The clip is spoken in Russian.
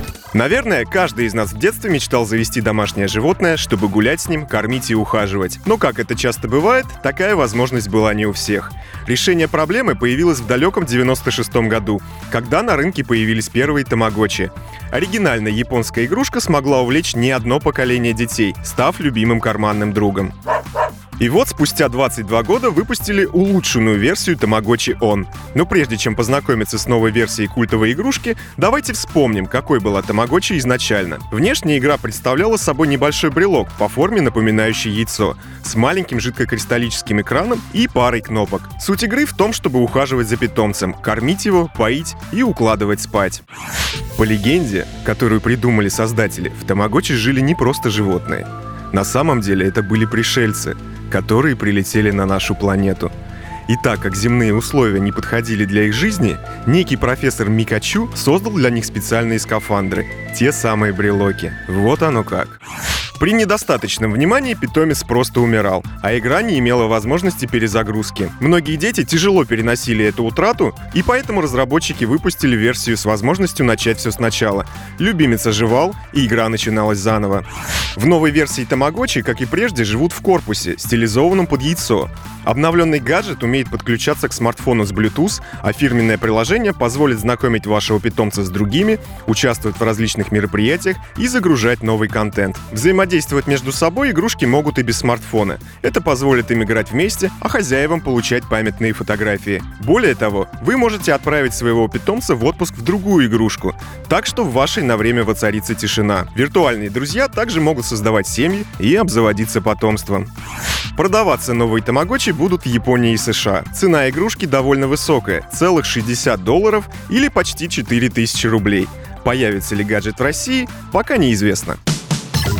Наверное, каждый из нас в детстве мечтал завести домашнее животное, чтобы гулять с ним, кормить и ухаживать. Но, как это часто бывает, такая возможность была не у всех. Решение проблемы появилось в далеком 96 году, когда на рынке появились первые тамагочи. Оригинальная японская игрушка смогла увлечь не одно поколение детей, став любимым карманным другом. И вот спустя 22 года выпустили улучшенную версию Tamagotchi On. Но прежде чем познакомиться с новой версией культовой игрушки, давайте вспомним, какой была Tamagotchi изначально. Внешняя игра представляла собой небольшой брелок по форме напоминающий яйцо, с маленьким жидкокристаллическим экраном и парой кнопок. Суть игры в том, чтобы ухаживать за питомцем, кормить его, поить и укладывать спать. По легенде, которую придумали создатели, в Тамагочи жили не просто животные. На самом деле это были пришельцы — которые прилетели на нашу планету. И так как земные условия не подходили для их жизни, некий профессор Микачу создал для них специальные скафандры, те самые брелоки. Вот оно как. При недостаточном внимании питомец просто умирал, а игра не имела возможности перезагрузки. Многие дети тяжело переносили эту утрату, и поэтому разработчики выпустили версию с возможностью начать все сначала. Любимец оживал, и игра начиналась заново. В новой версии Тамагочи, как и прежде, живут в корпусе, стилизованном под яйцо. Обновленный гаджет умеет подключаться к смартфону с Bluetooth, а фирменное приложение позволит знакомить вашего питомца с другими, участвовать в различных мероприятиях и загружать новый контент. Взаимодействовать между собой игрушки могут и без смартфона. Это позволит им играть вместе, а хозяевам получать памятные фотографии. Более того, вы можете отправить своего питомца в отпуск в другую игрушку, так что в вашей на время воцарится тишина. Виртуальные друзья также могут создавать семьи и обзаводиться потомством. Продаваться новые тамагочи будут в Японии и США. Цена игрушки довольно высокая – целых 60 долларов или почти 4000 рублей. Появится ли гаджет в России, пока неизвестно.